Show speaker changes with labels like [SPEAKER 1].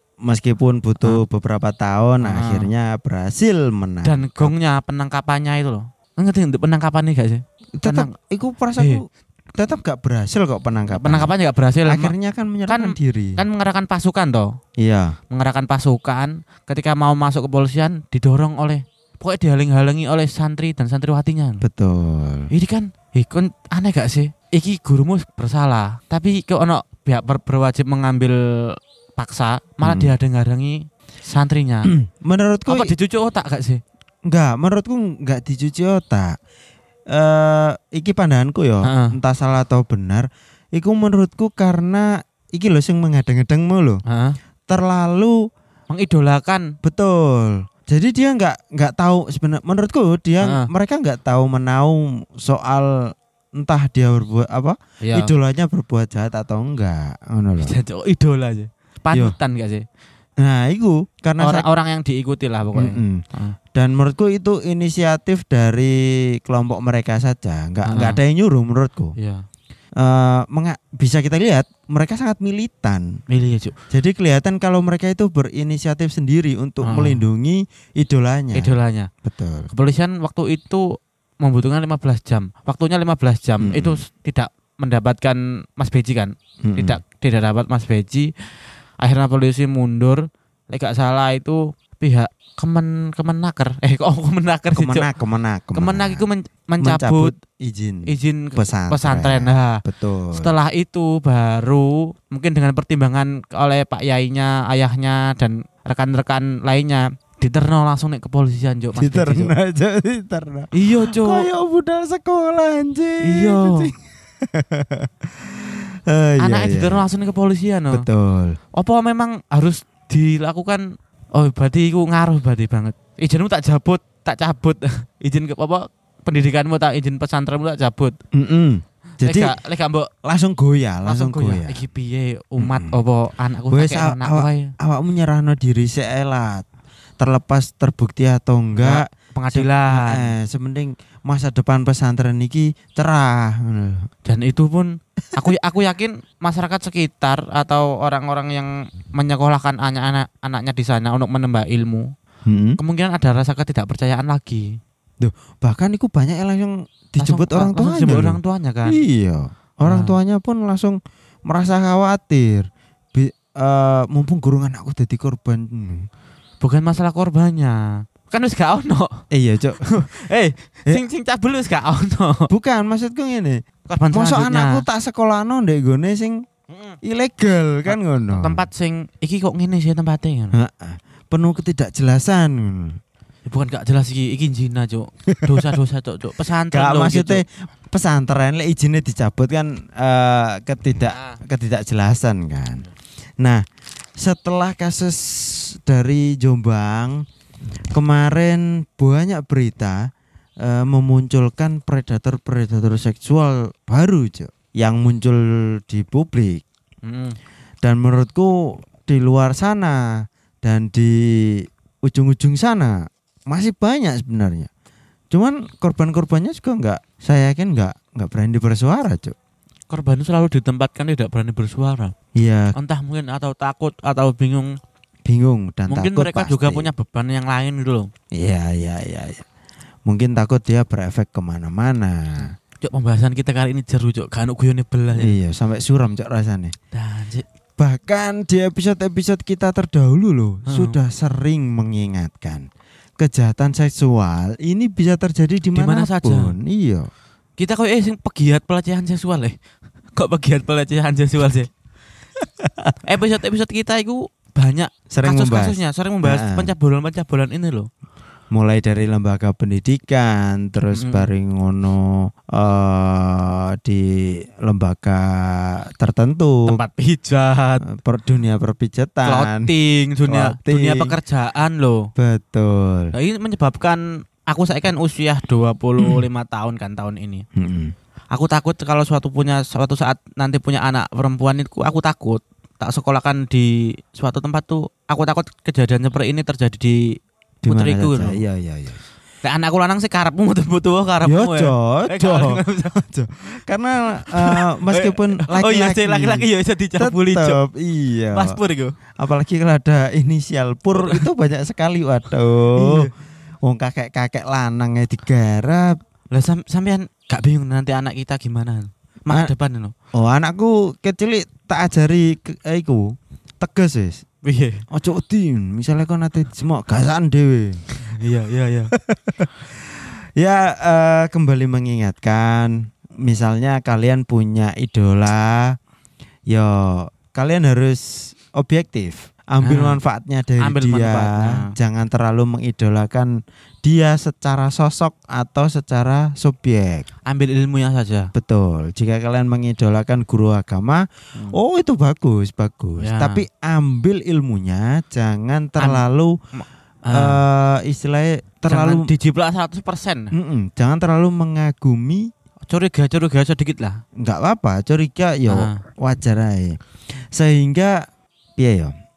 [SPEAKER 1] meskipun butuh beberapa tahun
[SPEAKER 2] Ah.
[SPEAKER 1] akhirnya berhasil menang.
[SPEAKER 2] Nah. dan gongnya penangkapannya itu loh ngerti untuk penangkapannya gak sih
[SPEAKER 1] tetap iku
[SPEAKER 2] iya.
[SPEAKER 1] perasaanku tetap gak berhasil kok penangkapan.
[SPEAKER 2] penangkapannya gak berhasil Ma-
[SPEAKER 1] akhirnya kan menyerahkan
[SPEAKER 2] Kan-
[SPEAKER 1] diri.
[SPEAKER 2] kan mengerahkan pasukan toh
[SPEAKER 1] iya,
[SPEAKER 2] mengerahkan pasukan ketika mau masuk kepolisian didorong oleh pokoknya dihalang-halangi oleh santri dan santriwatinya
[SPEAKER 1] betul.
[SPEAKER 2] ini kan eh, kon aneh gak sih iki gurumu bersalah tapi kok ono pihak ber- berwajib mengambil paksa malah
[SPEAKER 1] Hmm.
[SPEAKER 2] dihadang-hadangi santrinya
[SPEAKER 1] Menurutku
[SPEAKER 2] apa dicuci otak gak sih
[SPEAKER 1] enggak, menurutku enggak dicuci otak. Eh iki pandanganku ya,
[SPEAKER 2] Heeh.
[SPEAKER 1] entah salah atau benar. Iku menurutku karena iki lho sing mengadeng-adengmu lho.
[SPEAKER 2] Heeh.
[SPEAKER 1] Terlalu
[SPEAKER 2] mengidolakan
[SPEAKER 1] Betul. Jadi dia nggak nggak tahu sebenarnya menurutku dia
[SPEAKER 2] Heeh.
[SPEAKER 1] mereka nggak tahu menau soal entah dia berbuat apa
[SPEAKER 2] Ya.
[SPEAKER 1] idolanya berbuat jahat atau enggak ngono lho.
[SPEAKER 2] Jadi, oh, idola aja panutan gak sih
[SPEAKER 1] Nah, itu karena
[SPEAKER 2] orang,
[SPEAKER 1] saya-
[SPEAKER 2] orang yang diikuti lah pokoknya
[SPEAKER 1] Mm-mm.
[SPEAKER 2] Ah.
[SPEAKER 1] dan menurutku itu inisiatif dari kelompok mereka saja, nggak
[SPEAKER 2] Heeh.
[SPEAKER 1] nggak ada yang nyuruh menurutku.
[SPEAKER 2] Iya.
[SPEAKER 1] Eh, menga- bisa kita lihat mereka sangat militan.
[SPEAKER 2] milih ya, aja
[SPEAKER 1] Jadi kelihatan kalau mereka itu berinisiatif sendiri untuk
[SPEAKER 2] Ah.
[SPEAKER 1] melindungi idolanya.
[SPEAKER 2] idolanya
[SPEAKER 1] Betul.
[SPEAKER 2] Ya. kepolisian waktu itu membutuhkan 15 jam waktunya 15 jam
[SPEAKER 1] Mm-mm.
[SPEAKER 2] itu s- tidak mendapatkan Mas Beji kan
[SPEAKER 1] Mm-mm.
[SPEAKER 2] tidak tidak dapat Mas Beji akhirnya polisi mundur Lek gak salah itu pihak kemen kemenaker eh kok kemenaker sih Cok?
[SPEAKER 1] kemenak kemenak
[SPEAKER 2] kemenak itu men- mencabut,
[SPEAKER 1] izin
[SPEAKER 2] izin ke-
[SPEAKER 1] pesantren,
[SPEAKER 2] pesantren nah
[SPEAKER 1] betul
[SPEAKER 2] Setelah itu baru mungkin dengan pertimbangan oleh Pak Yainya, ayahnya dan rekan-rekan lainnya diterno langsung nih kepolisian Jok, Mas Beji, Jok.
[SPEAKER 1] diterna aja diterna ya?
[SPEAKER 2] Iya, Cuk.
[SPEAKER 1] Iya, kayak budal sekolah anjing
[SPEAKER 2] Iya.
[SPEAKER 1] Eh, iya,
[SPEAKER 2] anaknya
[SPEAKER 1] iya.
[SPEAKER 2] diteror langsung ke polisian no.
[SPEAKER 1] Betul.
[SPEAKER 2] Apa memang harus dilakukan oh berarti iku ngaruh berarti banget. Izinmu tak jabut, tak cabut. Izin ke apa pendidikanmu tak izin pesantrenmu tak cabut.
[SPEAKER 1] Mm-mm. Jadi
[SPEAKER 2] Lek gak- lek gak mbok
[SPEAKER 1] langsung goyah, langsung, goyah.
[SPEAKER 2] Iki piye umat apa anakku
[SPEAKER 1] Wes,
[SPEAKER 2] kakek
[SPEAKER 1] aw-
[SPEAKER 2] anak
[SPEAKER 1] awak-
[SPEAKER 2] wae.
[SPEAKER 1] Awakmu nyerahno diri seelat. Terlepas terbukti atau enggak,
[SPEAKER 2] Pengadilan.
[SPEAKER 1] eh, semending masa depan pesantren iki cerah. ngono lho.
[SPEAKER 2] Dan itu pun aku aku yakin masyarakat sekitar atau orang-orang yang menyekolahkan anak-anak anaknya di sana untuk menembak ilmu,
[SPEAKER 1] Mm-mm.
[SPEAKER 2] kemungkinan ada rasa ketidakpercayaan lagi.
[SPEAKER 1] Bahkan iku banyak yang langsung dijemput
[SPEAKER 2] Langsung-
[SPEAKER 1] orang
[SPEAKER 2] langsung
[SPEAKER 1] tuanya.
[SPEAKER 2] dijemput
[SPEAKER 1] lho.
[SPEAKER 2] orang tuanya kan.
[SPEAKER 1] Iya. Orang
[SPEAKER 2] Nah.
[SPEAKER 1] tuanya pun langsung merasa khawatir. Bi- eh, mumpung gurungan aku jadi korban. Hmm.
[SPEAKER 2] Bukan masalah korbannya. Kan wis gak ono.
[SPEAKER 1] Eh, Iya, Cok. Eh.
[SPEAKER 2] Eh, sing sing cabul wis gak ono.
[SPEAKER 1] Bukan maksudku ngene.
[SPEAKER 2] Korban
[SPEAKER 1] Mosok
[SPEAKER 2] selanjutnya.
[SPEAKER 1] anakku tak sekolahno ndek gone sing
[SPEAKER 2] Mm-mm.
[SPEAKER 1] ilegal kan ngono.
[SPEAKER 2] tempat sing iki kok ngene sih tempatnya kan? ngono.
[SPEAKER 1] Heeh. penuh ketidakjelasan. ngono.
[SPEAKER 2] Ya bukan gak jelas iki iki zina, Cuk. Dosa-dosa, Cuk, Cuk. Pesantren
[SPEAKER 1] Gak
[SPEAKER 2] lho,
[SPEAKER 1] maksudnya
[SPEAKER 2] gitu.
[SPEAKER 1] pesantren lek izinnya dicabut kan eh, ketidak
[SPEAKER 2] Ah.
[SPEAKER 1] ketidakjelasan kan. Nah, setelah kasus dari Jombang kemarin banyak berita eh, memunculkan predator-predator seksual baru, Cuk, yang muncul di publik
[SPEAKER 2] Mm.
[SPEAKER 1] dan menurutku di luar sana dan di ujung-ujung sana masih banyak sebenarnya cuman korban-korbannya juga nggak saya yakin nggak nggak berani bersuara cuk
[SPEAKER 2] Korban itu selalu ditempatkan tidak berani bersuara.
[SPEAKER 1] iya
[SPEAKER 2] Entah mungkin atau takut atau bingung.
[SPEAKER 1] bingung dan
[SPEAKER 2] mungkin
[SPEAKER 1] takut
[SPEAKER 2] mereka
[SPEAKER 1] pasti.
[SPEAKER 2] juga punya beban yang lain gitu loh.
[SPEAKER 1] iya iya iya iya. mungkin takut dia berefek kemana-mana
[SPEAKER 2] Cuk, pembahasan kita kali ini jeru, Cuk. Kan guyone belas. ya.
[SPEAKER 1] iya sampai suram cuk rasanya
[SPEAKER 2] Dan Cik,
[SPEAKER 1] Bahkan di episode-episode kita terdahulu loh
[SPEAKER 2] Hmm.
[SPEAKER 1] sudah sering mengingatkan kejahatan seksual ini bisa terjadi di mana
[SPEAKER 2] Dimana saja.
[SPEAKER 1] pun. Iya.
[SPEAKER 2] kita kok eh sing pegiat pelecehan seksual eh kok pegiat pelecehan seksual sih episode episode kita itu banyak
[SPEAKER 1] Sering membahas
[SPEAKER 2] kasus-kasusnya sering membahas
[SPEAKER 1] Nah.
[SPEAKER 2] pencabulan-pencabulan ini loh
[SPEAKER 1] mulai dari lembaga pendidikan terus
[SPEAKER 2] Mm-mm.
[SPEAKER 1] bareng ngono eh, di lembaga tertentu
[SPEAKER 2] tempat pijat
[SPEAKER 1] eh, per dunia perpijatan.
[SPEAKER 2] clothing dunia
[SPEAKER 1] Clothing.
[SPEAKER 2] dunia pekerjaan loh
[SPEAKER 1] Betul.
[SPEAKER 2] nah, ini menyebabkan aku saya kan usia 25 tahun kan tahun ini
[SPEAKER 1] Mm-mm.
[SPEAKER 2] aku takut kalau suatu punya suatu saat nanti punya anak perempuan itu aku takut tak sekolahkan di suatu tempat tuh aku takut kejadian seperti ini terjadi di
[SPEAKER 1] Di mana
[SPEAKER 2] Putriku
[SPEAKER 1] saja.
[SPEAKER 2] loh.
[SPEAKER 1] Iya iya iya.
[SPEAKER 2] Lek anakku lanang sih karepmu butuh-butuh
[SPEAKER 1] Yo,
[SPEAKER 2] karepmu ya.
[SPEAKER 1] Cok,
[SPEAKER 2] Eh,
[SPEAKER 1] Cok.
[SPEAKER 2] kalau-
[SPEAKER 1] Karena eh, meskipun
[SPEAKER 2] Oh iya sih laki-laki ya bisa dicabuli cok.
[SPEAKER 1] Tetep, iya.
[SPEAKER 2] Paspor iku.
[SPEAKER 1] Apalagi kalau ada inisial pur itu banyak sekali waduh. Wong kakek-kakek lanangnya digarap.
[SPEAKER 2] Lah sam- sampean gak bingung nanti anak kita gimana?
[SPEAKER 1] Ah.
[SPEAKER 2] Masa depan lho.
[SPEAKER 1] Oh, anakku kecil tak ajari ke, eh, iku tegas wis.
[SPEAKER 2] Piye?
[SPEAKER 1] Ojo wedi, misalnya kau nanti semua gasan dewe.
[SPEAKER 2] Iya iya iya.
[SPEAKER 1] Ya eh, kembali mengingatkan, misalnya kalian punya idola, yo kalian harus objektif, ambil
[SPEAKER 2] Nah,
[SPEAKER 1] manfaatnya dari
[SPEAKER 2] ambil
[SPEAKER 1] dia,
[SPEAKER 2] manfaatnya.
[SPEAKER 1] jangan terlalu mengidolakan dia secara sosok atau secara subjek.
[SPEAKER 2] Ambil ilmunya saja.
[SPEAKER 1] Betul. Jika kalian mengidolakan guru agama,
[SPEAKER 2] Hmm.
[SPEAKER 1] oh itu bagus, bagus.
[SPEAKER 2] Ya.
[SPEAKER 1] Tapi ambil ilmunya, jangan terlalu
[SPEAKER 2] Ah,
[SPEAKER 1] eh, istilahnya
[SPEAKER 2] terlalu
[SPEAKER 1] terlalu
[SPEAKER 2] dijiplak 100%.
[SPEAKER 1] Mm-mm, jangan terlalu mengagumi
[SPEAKER 2] Curiga-curiga sedikit lah.
[SPEAKER 1] nggak apa-apa curiga ya
[SPEAKER 2] Ah.
[SPEAKER 1] wajar aja sehingga piye ya